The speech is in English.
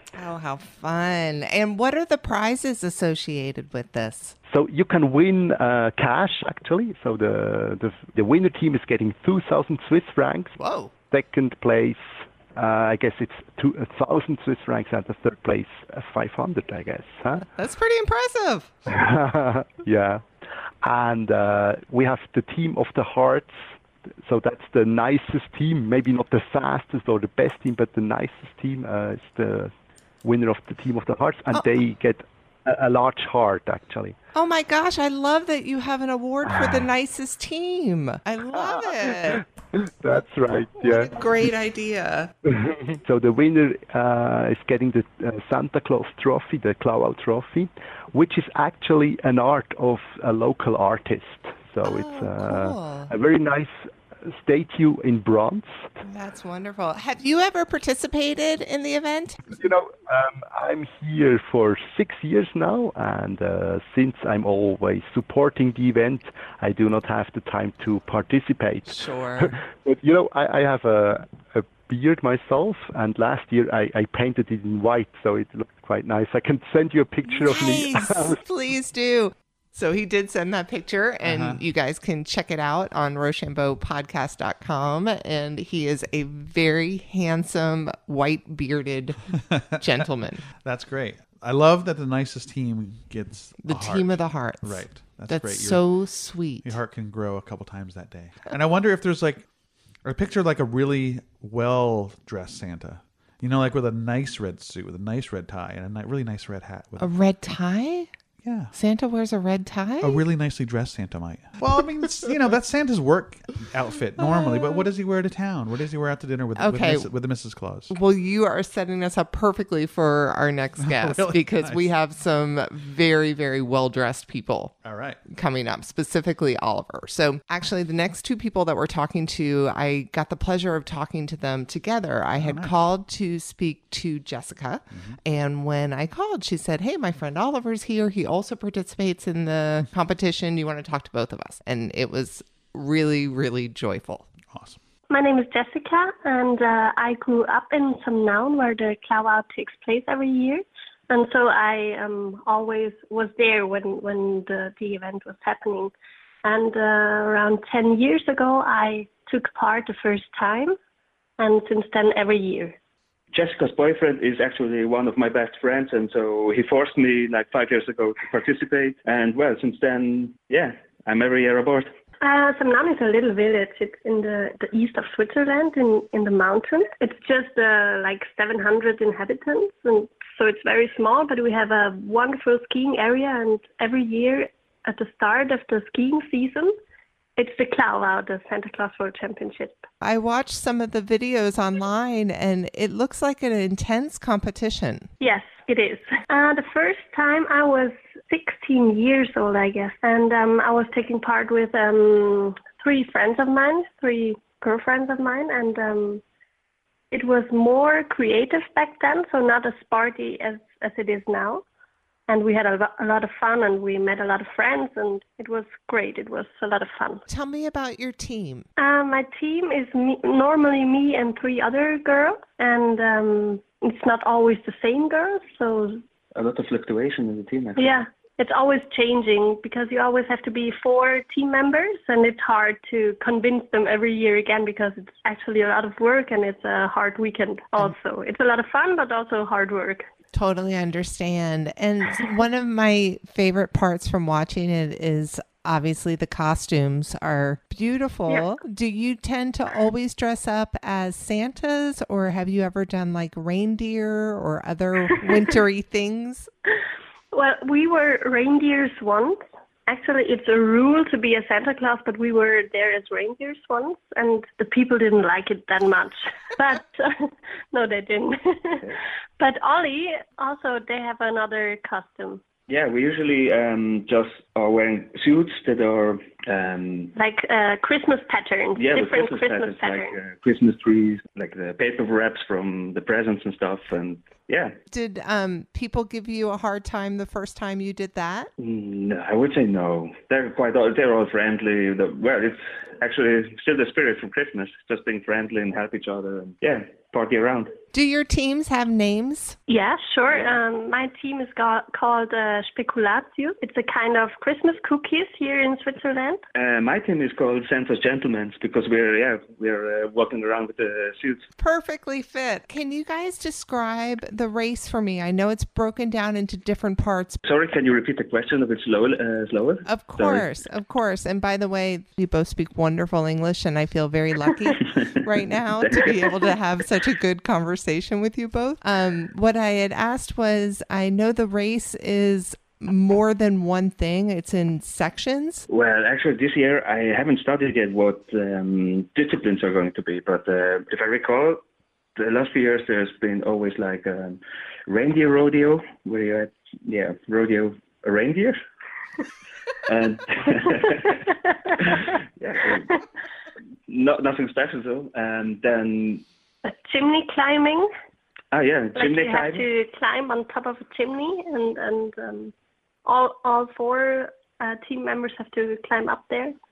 Oh, how fun. And what are the prizes associated with this? So you can win uh, cash actually. So the, the the winner team is getting 2,000 Swiss francs. Whoa. Second place, uh, I guess it's two, 1,000 Swiss francs, and the third place, uh, 500, I guess. Huh? That's pretty impressive. yeah. And uh, we have the team of the hearts. So that's the nicest team, maybe not the fastest or the best team, but the nicest team uh, is the winner of the team of the hearts, and Oh. they get a, a large heart actually. Oh my gosh, I love that you have an award for the nicest team. I love it. That's right. Yeah. What a great idea. So the winner uh, is getting the uh, Santa Claus trophy, the Clowout trophy, which is actually an art of a local artist. So it's Oh, uh, cool. a very nice statue in bronze. That's wonderful. Have you ever participated in the event? You know, um, I'm here for six years now, and uh, since I'm always supporting the event, I do not have the time to participate. Sure. But you know, I, I have a, a beard myself, and last year I, I painted it in white, so it looked quite nice. I can send you a picture of me. Nice. Please do. So he did send that picture, and you guys can check it out on rochambeaupodcast.com. And he is a very handsome, white bearded gentleman, That's great. I love that the nicest team gets the a heart. team of the hearts. Right. That's, That's, great. Your- so sweet. Your heart can grow a couple times that day. And I wonder if there's like I picture like a really well dressed Santa. You know, like with a nice red suit, with a nice red tie, and a ni- really nice red hat. With A a, red tie? yeah, Santa wears a red tie? a really nicely dressed Santa might. Well, I mean, it's, you know, that's Santa's work outfit normally. But what does he wear to town? What does he wear out to dinner with? Okay. with, Mrs., with the Mrs. Claus. Well, you are setting us up perfectly for our next guest Oh, Really? because we Nice. have some very, very well dressed people All right. coming up, specifically Oliver. So, actually, the next two people that we're talking to, I got the pleasure of talking to them together. I had called to speak to Jessica. And when I called, she said, Hey, my friend Oliver's here. He also participates in the competition. You want to talk to both of us? And it was really, really joyful. Awesome. My name is Jessica, and uh, I grew up in Samnaun, where the Klauau takes place every year. And so I um, always was there when, when the, the event was happening. And uh, around 10 years ago, I took part the first time, and since then, every year. Jessica's boyfriend is actually one of my best friends, and so he forced me like five years ago to participate. And well, since then, yeah, I'm every year aboard. Uh, Samnan is a little village. It's in the, the east of Switzerland, in, in the mountains. It's just uh, like 700 inhabitants, and so it's very small. But we have a wonderful skiing area, and every year at the start of the skiing season, it's the Klauau, the Santa Claus World Championship. I watched some of the videos online and it looks like an intense competition. Yes, it is. Uh, the first time I was 16 years old, I guess, and um, I was taking part with um, three friends of mine, three girlfriends of mine, and um, it was more creative back then, so not as sporty as, as it is now. And we had a, lo- a lot of fun, and we met a lot of friends, and it was great. It was a lot of fun. Tell me about your team. Uh, my team is me, normally me and three other girls, and um, it's not always the same girls, so A lot of fluctuation in the team, actually. yeah, it's always changing because you always have to be four team members, and it's hard to convince them every year again because it's actually a lot of work and it's a hard weekend. Also, it's a lot of fun, but also hard work. Totally understand. And one of my favorite parts from watching it is obviously the costumes are beautiful. Yeah. Do you tend to always dress up as Santas or have you ever done like reindeer or other wintry things? Well, we were reindeers once. Actually, it's a rule to be a Santa Claus, but we were there as reindeers once, and the people didn't like it that much. But no, they didn't. but Ollie also they have another costume. Yeah, we usually um, just are wearing suits that are um, Like uh, Christmas patterns, yeah, with different Christmas, Christmas patterns, like uh, Christmas trees, like the paper wraps from the presents and stuff, and yeah, Did um, people give you a hard time the first time you did that? mm, No, I would say no. They're quite all, they're all friendly. The, well, it's actually still the spirit from Christmas, just being friendly and help each other and yeah, party around. Do your teams have names? Yeah, sure. Um, my team is got, called uh, Speculatio. It's a kind of Christmas cookies here in Switzerland. Uh, my team is called Santa's Gentlemen because we're yeah we're uh, walking around with the suits. Perfectly fit. Can you guys describe the race for me? I know it's broken down into different parts. Sorry, can you repeat the question a bit slow, uh, slower? Of Sorry. course, of course. And by the way, you both speak wonderful English, and I feel very lucky right now to be able to have such a good conversation with you both. Um, what I had asked was I know the race is more than one thing, it's in sections. Well, actually, this year I haven't studied yet what um, disciplines are going to be, but uh, if I recall, the last few years there's been always like um, reindeer rodeo, where you had, yeah, rodeo a reindeer. and yeah, so no, nothing special though. And then, But chimney climbing, oh yeah, like chimney you have climbing. to climb on top of a chimney, and and um, all all four uh, team members have to climb up there